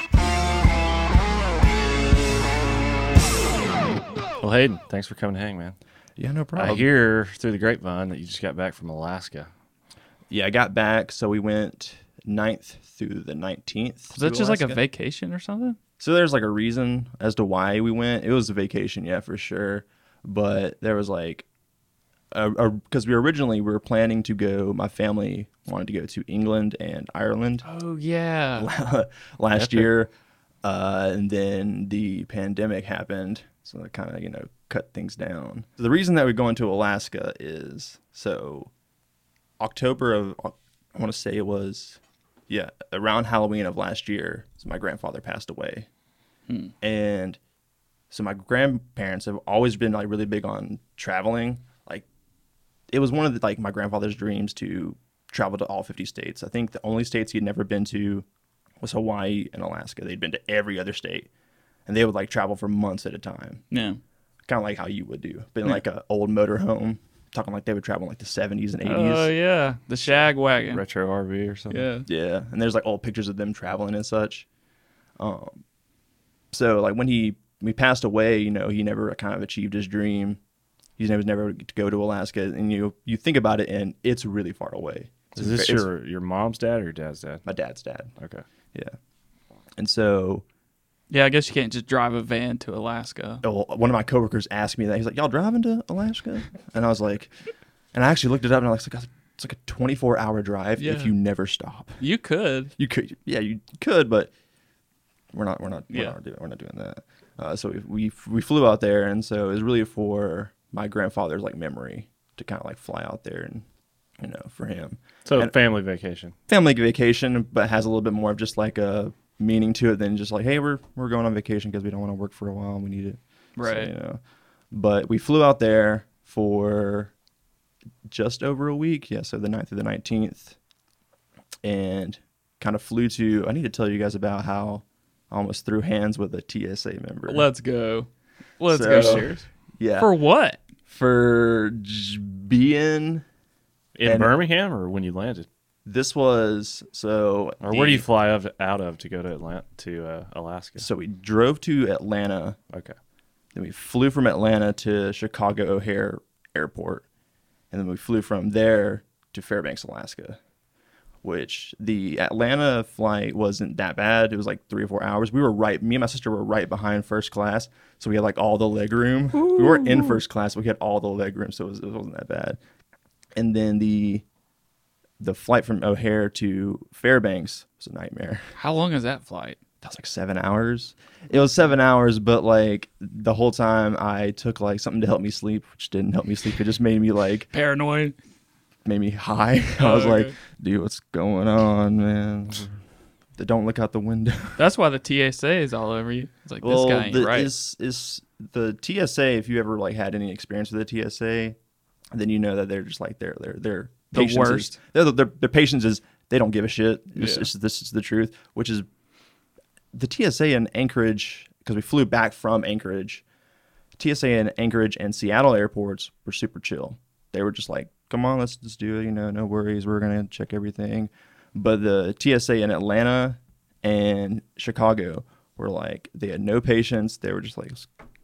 Well, Hayden, thanks for coming to hang, man. Yeah, no problem. I hear through the grapevine that you just got back from Alaska. yeah, I got back, so we went 9th through the nineteenth. Was that just like a vacation or something? So there's like a reason as to why we went. It was a vacation, yeah, for sure. But there was like, because we originally we were planning to go. My family wanted to go to England and Ireland Oh yeah. last year, uh, and then the pandemic happened, so that kind of you know cut things down. The reason that we're going to Alaska is so October of uh, I want to say it was yeah around Halloween of last year. So my grandfather passed away, and so my grandparents have always been like really big on traveling. Like it was one of the, like my grandfather's dreams to travel to all 50 states. I think the only states he'd never been to was Hawaii and Alaska. They'd been to every other state, and they would like travel for months at a time, Yeah. kind of like how you would do, but in like a old motorhome. Talking like they would travel in like the 70s and 80s. Oh yeah. The shag wagon. Retro RV or something. Yeah. Yeah, and there's like old pictures of them traveling and such. Um, so like when he we passed away, you know, he never kind of achieved his dream. He was never to go to Alaska, and you you think about it, and it's really far away. Is this It's- your your mom's dad or your dad's dad? my dad's dad? Okay. Yeah, and so Yeah, I guess you can't just drive a van to Alaska. oh, one of my coworkers asked me that. He's like, "Y'all driving to Alaska?" And I was like, and I actually looked it up, and I was like, "It's like a 24 hour drive Yeah. if you never stop." You could. you could yeah you could but we're not we're not we're, Yeah. not, doing, we're not doing that uh, so we, we we flew out there and so it was really for my grandfather's like memory to kind of like fly out there and you know for him So And- family vacation. family vacation but has a little bit more of just like a meaning to it than just like hey we're we're going on vacation because we don't want to work for a while and we need it So, Right. you know but we flew out there for just over a week yeah so the 9th through the 19th and kind of flew to i need to tell you guys about how i almost threw hands with a tsa member Let's go. Let's So- go. Serious. yeah For for, what? for j- being In And- Birmingham or when you landed? this was so Or where do you the- fly of, out of to go to Atlanta to uh, Alaska? so we drove to atlanta Okay. Then we flew from Atlanta to Chicago O'Hare Airport, and then we flew from there to Fairbanks, Alaska. Which the Atlanta flight wasn't that bad. It was like three or four hours. We were right. Me and my sister were right behind first class, so we had like all the leg room. We weren't in first class. But we had all the leg room, so it, was, it wasn't that bad. And then the the flight from O'Hare to Fairbanks was a nightmare How long is that flight? that was like seven hours. It was seven hours, but like the whole time I took like something to help me sleep, which didn't help me sleep. It just made me like Paranoid. made me high. I was Oh, okay. like, dude, what's going on, man? Don't look out the window. That's why the TSA is all over you. It's like this guy ain't the, right. is is the TSA. If you ever like had any experience with the TSA, then you know that they're just like they're they're they're The patience is- worst. Their their their patience is they don't give a shit. It's, Yeah. it's- this is the truth, which is the TSA in Anchorage because we flew back from Anchorage. TSA in Anchorage and Seattle airports were super chill. They were just like, "Come on, let's just do it. You know, no worries. We're gonna check everything." But the TSA in Atlanta and Chicago were like, they had no patience. They were just like, "Let's